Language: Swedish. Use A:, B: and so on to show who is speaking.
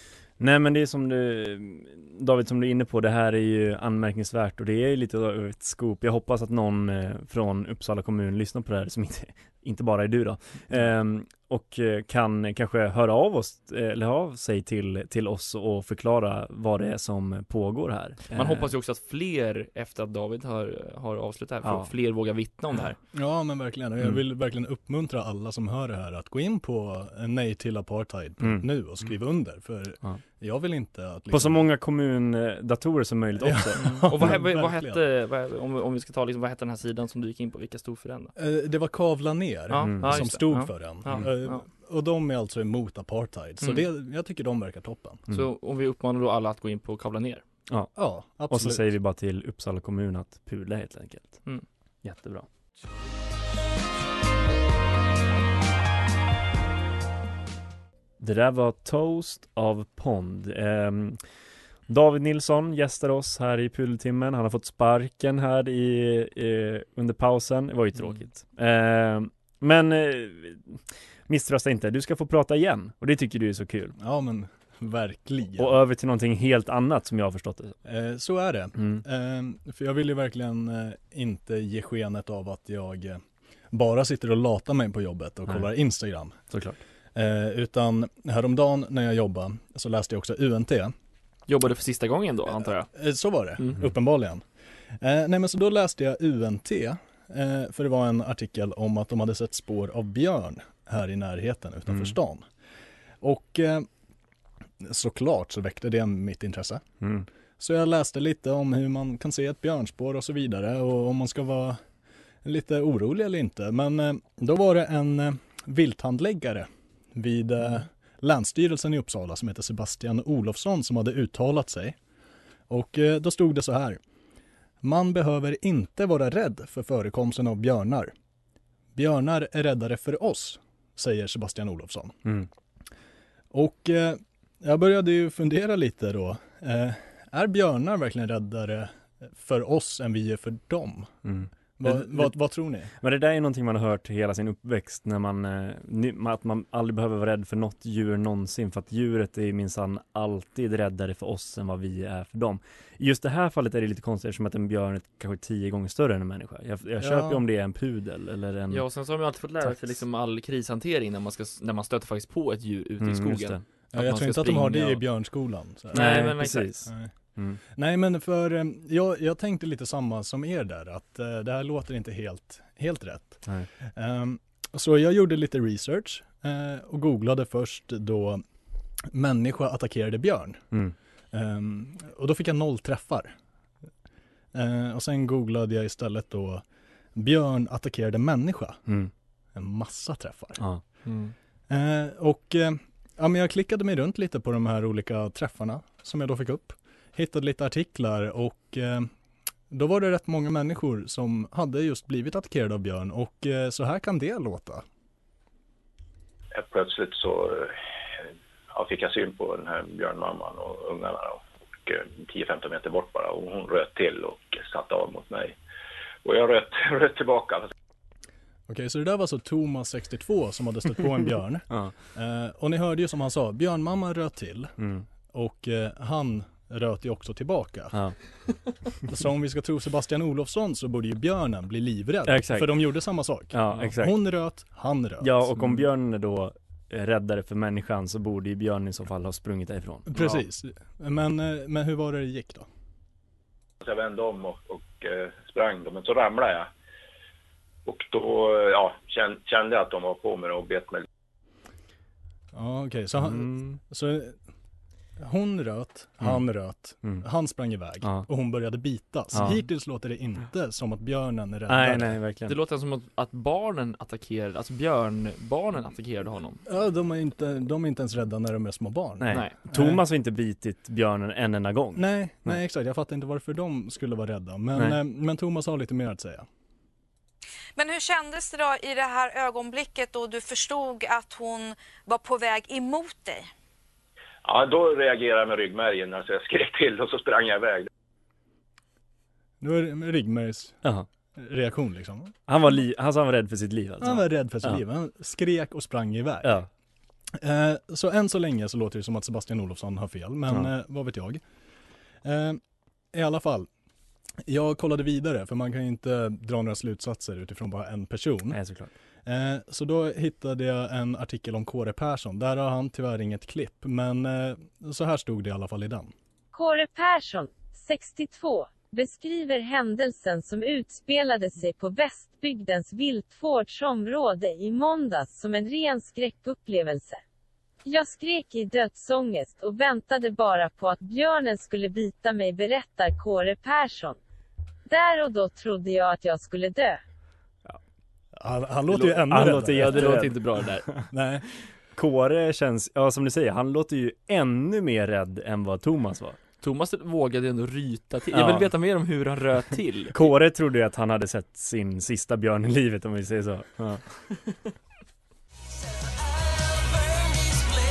A: Nej men det är som du, David som du är inne på, det här är ju anmärkningsvärt och det är lite av ett scoop. Jag hoppas att någon eh, från Uppsala kommun lyssnar på det här, som inte, inte bara är du då. Ehm, och eh, kan kanske höra av oss, eh, eller höra av sig till, till oss och förklara vad det är som pågår här.
B: Man
A: Eh,
B: hoppas ju också att fler efter att David har, har avslutat här,
A: Ja.
B: fler vågar vittna om det här
C: Ja men verkligen, jag
A: Mm.
C: vill verkligen uppmuntra alla som hör det här att gå in på eh, nej till apartheid.nu
A: Mm.
C: och skriva under för
A: Ja.
C: Jag vill inte att liksom,
A: På så många kommundatorer som möjligt också.
B: Och vad, vad, vad hette, vad, om, om vi ska ta liksom, vad hette den här sidan som du gick in på, vilka stod för den då?
C: Eh, Det var Kavla ner
B: Ja,
A: Mm.
B: ja,
C: som stod
B: ja.
C: för den.
B: Ja,
C: Eh,
B: ja.
C: Och de är alltså emot apartheid, så
B: Mm.
C: det, jag tycker de verkar toppen.
A: Mm.
B: Så om vi uppmanar då alla att gå in på Kavla ner
C: Ja, absolut.
A: Och så säger vi bara till Uppsala kommun att pudla helt enkelt.
B: Mm.
A: Jättebra. Det där var Toast av Pond. Ehm, David Nilsson gästar oss här i pudeltimmen. Han har fått sparken här i, eh, under pausen. Det var ju tråkigt. Ehm, men eh, misströsta inte, du ska få prata igen och det tycker du är så kul.
C: Ja men verkligen.
A: Och över till någonting helt annat som jag har förstått det.
C: Eh, så är det.
A: Mm.
C: Eh, för jag vill ju verkligen eh, inte ge skenet av att jag eh, bara sitter och latar mig på jobbet och
A: Nej.
C: kollar Instagram.
A: Såklart.
C: Eh, utan häromdagen när jag jobbade så läste jag också UNT.
B: Jobbade för sista gången då antar jag?
C: Eh, så var det,
B: Mm.
C: uppenbarligen. Eh, nej men så då läste jag UNT, eh, för det var en artikel om att de hade sett spår av björn här i närheten utanför
A: Mm.
C: stan. Och eh, såklart så väckte det mitt intresse.
A: Mm.
C: Så jag läste lite om hur man kan se ett björnspår och så vidare och om man ska vara lite orolig eller inte. Men då var det en vilthandläggare vid eh, Länsstyrelsen i Uppsala som heter Sebastian Olofsson som hade uttalat sig. Och eh, då stod det så här. Man behöver inte vara rädd för förekomsten av björnar. Björnar är räddare för oss, säger Sebastian Olofsson.
A: Mm.
C: Och eh, jag började ju fundera lite då. Eh, är björnar verkligen räddare för oss än vi är för dem?
A: Mm.
C: Vad, vad, vad tror ni?
A: Men det där är någonting man har hört hela sin uppväxt när man, eh, att man aldrig behöver vara rädd för något djur någonsin för att djuret är minsann alltid räddare för oss än vad vi är för dem. I just det här fallet är det lite konstigt eftersom att en björn är kanske tio gånger större än en människa. Jag, jag köper ju om det är en pudel eller en
B: Ja och sen så har man alltid fått lära sig liksom all krishantering när man ska, när man stöter faktiskt på ett djur ute i
A: Mm,
B: skogen.
C: Ja, jag tror inte att de har det i björnskolan. Så.
B: Nej, men
A: precis.
C: Nej.
A: Mm.
C: Nej men för eh, jag, jag tänkte lite samma som er där att eh, det här låter inte helt, helt rätt.
A: Nej.
C: Ehm, så jag gjorde lite research eh, och googlade först då människa attackerade björn.
A: Mm.
C: Ehm, och då fick jag noll träffar. Eh, och sen googlade jag istället då björn attackerade människa.
A: Mm.
C: En massa träffar.
A: Ja.
B: Mm.
C: Och ja, men jag klickade mig runt lite på de här olika träffarna som jag då fick upp. Hittade lite artiklar och eh, då var det rätt många människor som hade just blivit attackerade av björn och eh, så här kan det låta.
D: Plötsligt så eh, ja, fick jag syn på den här björnmamman och ungarna och eh, 10-15 meter bort bara och hon röt till och satte av mot mig. Och jag röt, röt tillbaka.
C: Okej, så det där var så Thomas 62 som hade stött på en björn.
A: Ja.
C: Eh, och ni hörde ju som han sa, björnmamman röt till
A: Mm.
C: och eh, han röt ju också tillbaka.
A: Ja.
C: Så om vi ska tro Sebastian Olofsson så borde ju björnen bli livrädd.
A: Ja, exakt.
C: För de gjorde samma sak.
A: Ja, exakt.
C: Hon röt, han röt.
A: Ja, och om björnen är då är räddare för människan så borde ju björnen i så fall ha sprungit därifrån.
C: Precis. Men, eh, men hur var det det gick då?
D: Så jag vände om och, och eh, sprang då, men så ramlade jag. Och då eh, ja, kände, jag att de var på mig och bet mig.
C: Ja, okej. Så, han,
A: Mm.
C: så eh, hon röt, han röt,
A: Mm.
C: han sprang iväg
A: Ja.
C: och hon började bitas.
A: Ja.
C: Hittills låter det inte som att björnen är räddare.
A: Nej, nej, verkligen.
B: Det låter som att, att barnen attackerade, alltså björnbarnen attackerade honom.
C: Ja, de är, inte, de är inte ens rädda när de är små barn.
A: Nej.
B: Nej.
A: Thomas har inte bitit björnen en enda gång.
C: Nej, nej,
A: Nej.
C: exakt. Jag fattar inte varför de skulle vara rädda. Men,
A: Nej.
C: eh, men Thomas har lite mer att säga.
E: Men hur kändes det då i det här ögonblicket då du förstod att hon var på väg emot dig?
D: Ja, då reagerade jag med ryggmärgen, alltså jag skrek till och så sprang jag iväg.
C: Det var Riggmers
A: Jaha.
C: reaktion liksom.
A: Han var, li- han sa han var rädd för sitt liv alltså.
C: Han var rädd för sitt
A: Ja.
C: liv. Han skrek och sprang iväg.
A: Ja.
C: Eh, så än så länge så låter det som att Sebastian Olofsson har fel, men
A: Ja.
C: eh, vad vet jag. Eh, I alla fall, jag kollade vidare för man kan ju inte dra några slutsatser utifrån bara en person.
A: Nej, såklart.
C: Eh, så då hittade jag en artikel om Kåre Persson. Där har han tyvärr inget klipp, men eh, så här stod det i alla fall i den.
F: Kåre Persson, 62, beskriver händelsen som utspelade sig på Västbygdens viltvårdsområde i måndags som en ren skräckupplevelse. Jag skrek i dödsångest och väntade bara på att björnen skulle bita mig berättar Kåre Persson. Där och då trodde jag att jag skulle dö.
C: Han, han låter ju ännu
A: Han
C: räddare.
A: låter
B: Ja, det låter inte bra det där.
C: Nej.
A: Kåre känns, ja som du säger, han låter ju ännu mer rädd än vad Thomas var.
B: Thomas vågade ändå ryta till.
A: Ja.
B: Jag vill veta mer om hur han röt till.
A: Kåre trodde ju att han hade sett sin sista björn i livet om vi säger så. Ja.